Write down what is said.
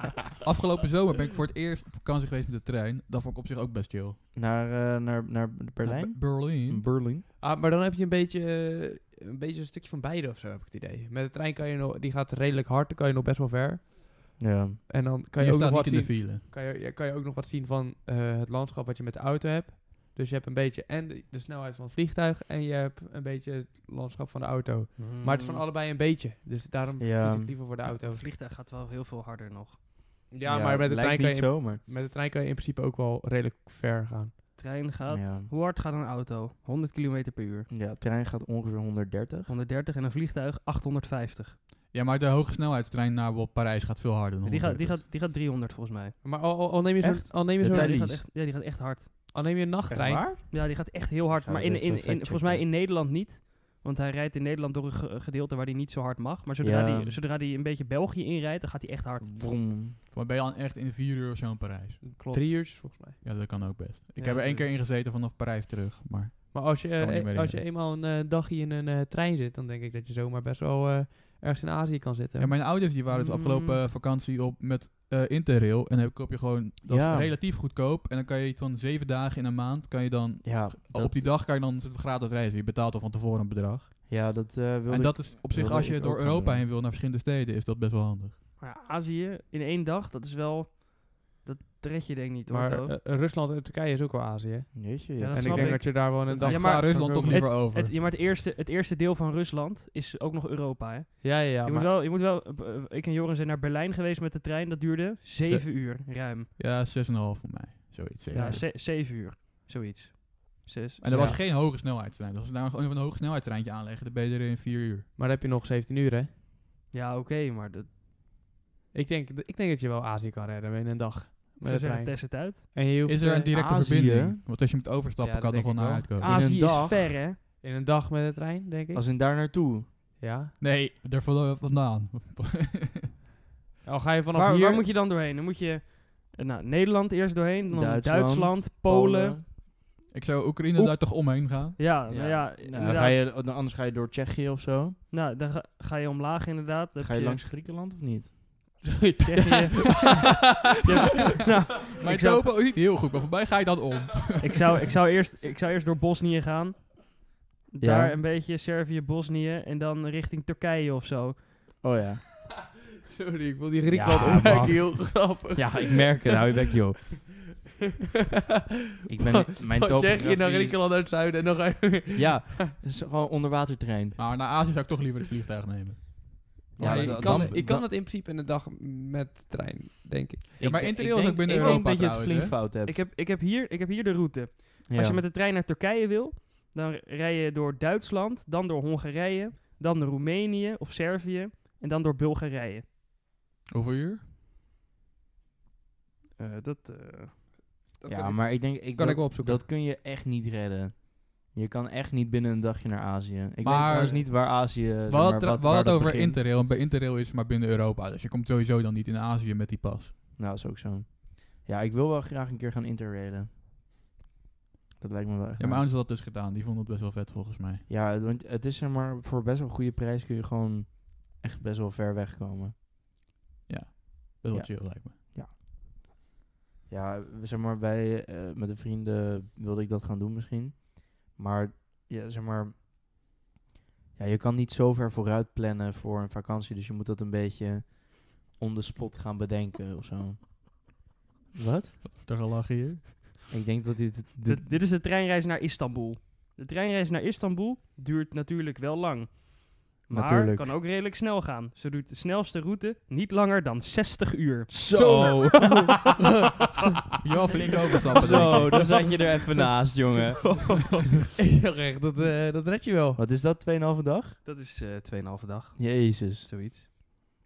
Afgelopen zomer ben ik voor het eerst op vakantie geweest met de trein. Dat vond ik op zich ook best chill. Naar, eh, naar, naar Berlijn? Hmm. Naar Be- Berlijn. Berlijn. Ah, maar dan heb je een beetje, eh, een beetje een stukje van beide of zo, heb ik het idee. Met de trein kan je nog, die gaat redelijk hard, dan kan je nog best wel ver. Ja. En dan kan Kan je, je ook nog staat wat niet in de zien, file. kan, je, ja, kan je ook nog wat zien van eh, het landschap wat je met de auto hebt. Dus je hebt een beetje en de, de snelheid van het vliegtuig en je hebt een beetje het landschap van de auto. Maar het is van allebei een beetje. Dus daarom Ja. kies ik liever voor de auto. Hmm. Het vliegtuig gaat wel heel veel harder nog. Ja, maar met de, lijkt trein kan niet je in, zo, maar... met de trein kan je in principe ook wel redelijk ver gaan. Trein gaat... Ja. Hoe hard gaat een auto? 100 km per uur. Ja, trein gaat ongeveer 130. 130 en een vliegtuig 850. Ja, maar de hogesnelheidstrein naar bijvoorbeeld Parijs gaat veel harder dan Die gaat, die, 130. gaat, die gaat 300 volgens mij. Maar al, al, al neem je zo'n Echt? al neem je De zo'n- Ja, Thalys. die gaat echt, ja, die gaat echt hard. al neem je een nachttrein. Ja, die gaat echt heel hard. Gaan Maar we in, even in, in, factchecken. volgens mij in Nederland niet. Want hij rijdt in Nederland door een ge- gedeelte waar hij niet zo hard mag. Maar zodra Ja. die- zodra hij een beetje België inrijdt, dan gaat hij echt hard. Vroom. Voor mij ben je dan echt in vier uur of zo in Parijs. Klopt. Drie uurtjes volgens mij. Ja, dat kan ook best. Ja, Ik heb er één natuurlijk. keer in gezeten vanaf Parijs terug. Maar Maar als je, me niet eh, meer als je herinneren. eenmaal een eh, dagje in een eh, trein zit, dan denk ik dat je zomaar best wel eh, ergens in Azië kan zitten. ja, mijn ouders die waren het Mm. afgelopen eh, vakantie op met eh, Interrail. En dan koop je gewoon, dat Ja. is relatief goedkoop. En dan kan je iets van zeven dagen in een maand, kan je dan, Ja, dat, op die dag kan je dan gratis reizen. Je betaalt al van tevoren een bedrag. ja, dat eh, wilde En ik- dat is op zich, wilde als je ik ook door gaan Europa doen. heen wil naar verschillende steden, is dat best wel handig. Maar ja, Azië in één dag, dat is wel... Dat red je denk ik niet hoor. maar Toon. eh, Rusland en Turkije is ook wel Azië. hè? Jeetje, Ja, ja. dat en ik snap denk ik. dat je daar wel een dag ja, maar- maar Rusland toch Het- liever over. het, ja, maar het eerste, het eerste deel van Rusland is ook nog Europa, hè? Ja, ja, ja. je, moet maar- wel, je moet wel... eh, eh, Ik en Joren zijn naar Berlijn geweest met de trein. Dat duurde zeven uur, ruim. ja, 6,5 voor mij. Zoiets. zeker. Ja, ze- zeven uur. Zoiets. Zes. en er ja. was geen hoge snelheidstrein. Dus Als ze daar gewoon een hoge snelheidstreintje aanleggen, dan ben je er in vier uur. Maar dan heb je nog 17 uur, hè? Ja, oké, maar dat... Ik denk, ik denk dat je wel Azië kan redden in een dag. Ze Met de zeggen, trein. test het uit. En je hoeft, Is er eh, een directe Azië? verbinding? Want als je moet overstappen, Ja, kan dat het nog wel naar denk uitkomen. Azië dag. is ver, hè? in een dag met de trein, denk ik. Als in daar naartoe. Ja. Nee, daar vand- vandaan. Al ga je vanaf Waar, hier... waar moet je dan doorheen? Dan moet je eh, nou, Nederland eerst doorheen, dan Duitsland, Duitsland, Polen. Nou, ik zou Oekraïne Oep. daar toch omheen gaan. Ja, nou Ja. ja, Nou, dan inderdaad. ga je, dan- anders ga je door Tsjechië of zo. Nou, dan ga, ga je omlaag inderdaad. Dan Ga heb je langs Griekenland of niet? Tsjechië. Ja, nou, Maar ik, het zou, lopen ook niet heel goed, maar voor mij ga je dat om. ik, zou, ik, zou eerst, ik zou eerst door Bosnië gaan. Daar Ja. een beetje Servië, Bosnië en dan richting Turkije of zo. Oh ja. Sorry, ik wil die Griekenland Ja, opmerking man. heel grappig. Ja, ik merk het. Hou je bek, joh. Ik Oh, ben... Mijn Van top. Tsjechië naar nou, Griekenland naar het zuiden en dan ga je weer- Ja, het is gewoon onderwatertrein. Maar naar Azië zou ik toch liever het vliegtuig nemen. Ja, Ja, ik, dan- kan, dan- ik kan het in principe in de dag met de trein, denk ik. Ja, maar Interrail is denk- ook binnen ik denk Europa dat je het trouwens, flink hè? fout hebt. Ik heb, ik, heb hier, ik heb hier de route. Als je met de trein naar Turkije wil, dan rij je door Duitsland, dan door Hongarije, dan door Roemenië of Servië en dan door Bulgarije. Hoeveel uur? Eh, dat, eh, Dat ja, kan ik- maar ik denk... Ik kan ik dat, wel opzoeken. dat kun je echt niet redden. Je kan echt niet binnen een dagje naar Azië. Ik Maar- weet trouwens niet waar Azië... Eh, zeg We maar, hadden het wat- tra- we waar hadden het dat over begint. Interrail. En bij Interrail is het maar binnen Europa. Dus je komt sowieso dan niet in Azië met die pas. Nou, dat is ook zo. Ja, ik wil wel graag een keer gaan interrailen. Dat lijkt me wel echt Ja, mijn nice. ouders hadden dat dus gedaan. Die vonden het best wel vet volgens mij. Ja, het- want het is zeg maar... Voor best wel een goede prijs kun je gewoon echt best wel ver wegkomen. Best wel Ja. chill lijkt me. Ja, zeg maar, wij eh, met de vrienden wilde ik dat gaan doen misschien. Maar, ja, zeg maar... Ja, je kan niet zo ver vooruit plannen voor een vakantie. Dus je moet dat een beetje on the spot gaan bedenken of zo. Wat? Daar gaan lachen hier. Ik denk dat dit... dit dit, dit is de treinreis naar Istanbul. De treinreis naar Istanbul duurt natuurlijk wel lang. Maar Natuurlijk. kan ook redelijk snel gaan. Ze doet de snelste route niet langer dan 60 uur. Zo, Ja, flink overstappen. denk zo, ik. dan zat je er even naast, jongen. Ik dacht echt, dat, eh, dat red je wel. Wat is dat, 2,5 dag? Dat is eh 2,5 dag, Jezus, zoiets.